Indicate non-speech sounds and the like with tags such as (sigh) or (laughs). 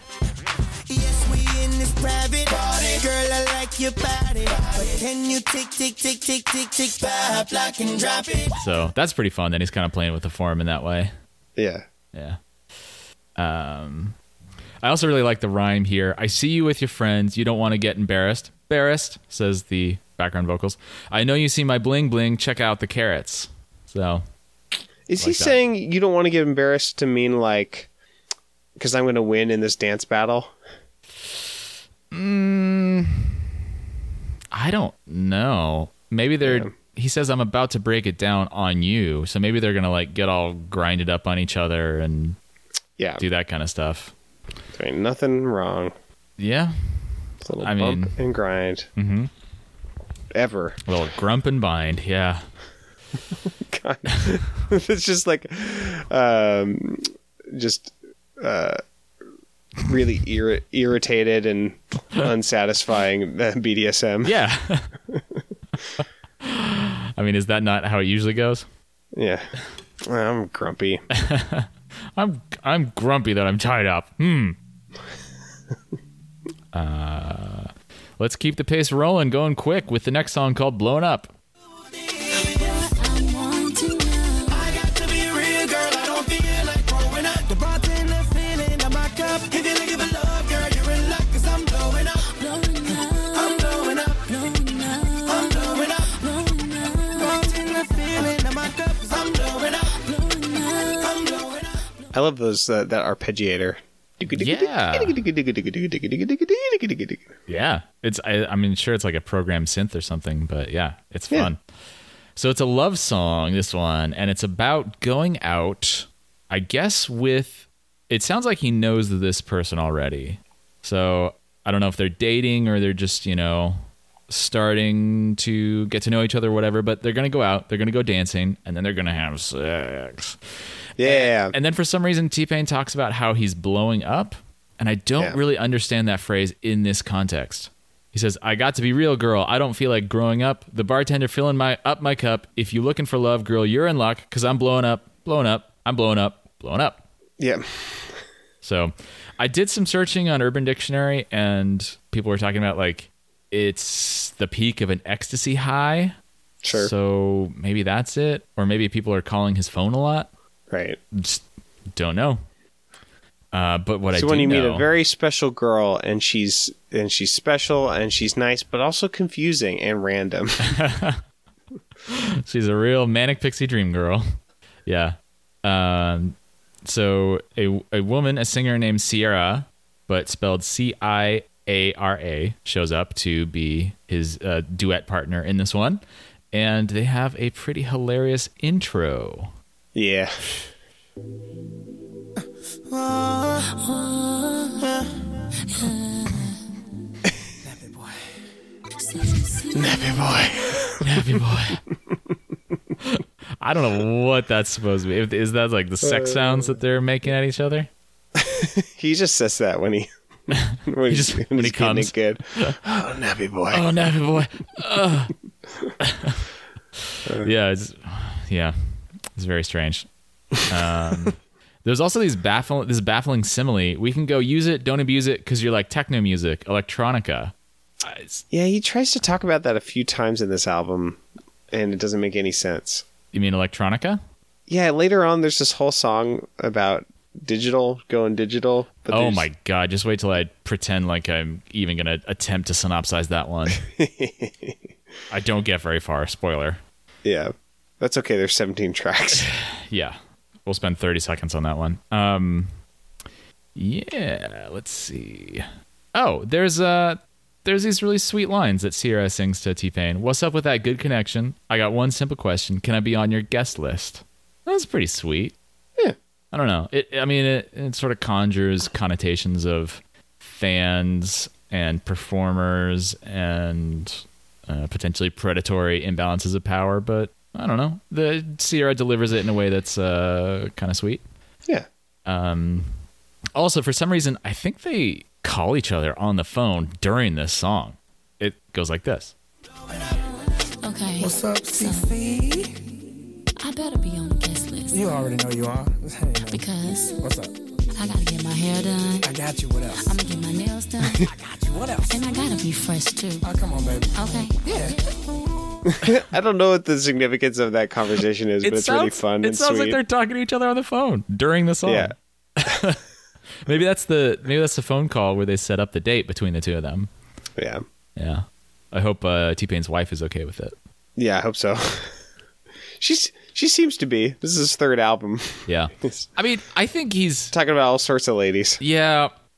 Yes, we in this private party. Girl, I like your body. But can you tick, tick, tick, tick, tick, tick, pop, lock, and drop it? So that's pretty fun that he's kind of playing with the form in that way. Yeah, Yeah. Um, I also really like the rhyme here. I see you with your friends. You don't want to get embarrassed. Embarrassed, says the background vocals. I know you see my bling bling. Check out the carrots. So, is he Like that. saying you don't want to get embarrassed to mean like because I'm going to win in this dance battle? I don't know. Maybe they're. Yeah. He says I'm about to break it down on you. So maybe they're gonna like get all grinded up on each other and Yeah, do that kind of stuff. there ain't nothing wrong. Yeah, It's a little I bump mean- and grind. Mm-hmm. Ever. (laughs) a little grump and bind. Yeah. God. (laughs) it's just like, um, just uh, really irri- irritated (laughs) and unsatisfying uh, BDSM. Yeah. (laughs) I mean, is that not how it usually goes? Yeah. I'm grumpy. I'm I'm grumpy that I'm tied up. Hmm. uh, let's keep the pace rolling, going quick with the next song called "Blown Up." I got to be real, girl. I don't feel like growing up. The bartender feeling in my cup. If you're looking for love, girl, you're in luck. Cause I'm blowing up. I'm blowing up. I'm blowing up. Bartender feeling in my cup. Cause I'm blowing up. I'm blowing up. I love those uh, that arpeggiator. Yeah. Yeah, it's I, I mean, sure, it's like a programmed synth or something, but yeah, it's Yeah. fun. So it's a love song, this one, and it's about going out. I guess with it sounds like he knows this person already. So I don't know if they're dating or they're just you know starting to get to know each other or whatever. But they're gonna go out, they're gonna go dancing, and then they're gonna have sex. Yeah. And then for some reason, T Pain talks about how he's blowing up, and I don't Yeah. really understand that phrase in this context. He says, "I got to be real, girl. I don't feel like growing up. The bartender filling my up my cup. If you looking for love, girl, you're in luck because I'm blowing up, blowing up, I'm blowing up, blowing up." Yeah. So I did some searching on Urban Dictionary, and people were talking about like it's the peak of an ecstasy high. Sure. So maybe that's it, or maybe people are calling his phone a lot. right. Just don't know. Uh, but what I So do when you know, meet a very special girl and she's and she's special and she's nice but also confusing and (laughs) random. she's a real manic pixie dream girl. (laughs) yeah. Um, so a a woman, a singer named Sierra, but spelled C I A R A, shows up to be his uh, duet partner in this one, and they have a pretty hilarious intro. yeah. (laughs) Happy boy. I don't know what that's supposed to be. If- Is that like the Uh, sex sounds that they're making at each other? He just says that when (laughs) he when He just- he's- when he he's getting comes. it good. Oh, nappy boy. Oh, nappy boy. (laughs) Ugh. Uh. yeah, it's yeah, it's very strange. Um, (laughs) there's also these baffling this baffling simile. We can go use it, don't abuse it, because you're like techno music, electronica. Uh, it's- Yeah, he tries to talk about that a few times in this album and it doesn't make any sense. You mean electronica? Yeah, later on there's this whole song about digital going digital. But oh there's- my god! Just wait till I pretend like I'm even gonna attempt to synopsize (laughs) that one. I don't get very far. Spoiler. Yeah. That's okay. There's 17 (laughs) tracks. yeah we'll spend 30 seconds on that one um yeah let's see oh there's uh there's these really sweet lines that Sierra sings to T-Pain. What's up with that good connection? I got one simple question. Can I be on your guest list? That's pretty sweet. Yeah. I don't know. It, I mean, it, it sort of conjures connotations of fans and performers and uh, potentially predatory imbalances of power, but I don't know. The Sierra delivers it in a way that's uh, kind of sweet. Yeah. Also, for some reason, I think they call each other on the phone during this song. It goes like this. Okay. What's up, CC? I better be on the guest list You already know you are. Hey, man, because what's up? I gotta get my hair done. I got you. What else? I'm gonna get my nails done. I got you. What else? and I gotta be fresh too. Oh, come on, baby. Okay. Yeah. I don't know what the significance of that conversation is, but it's really fun It and sounds sweet. like they're talking to each other on the phone during the song. Yeah. maybe that's the maybe that's the phone call where they set up the date between the two of them. yeah. Yeah. I hope uh, T Pain's wife is okay with it. Yeah, I hope so. (laughs) She's she seems to be. This is his third album. (laughs) Yeah. I mean, I think he's Talking about all sorts of ladies. yeah.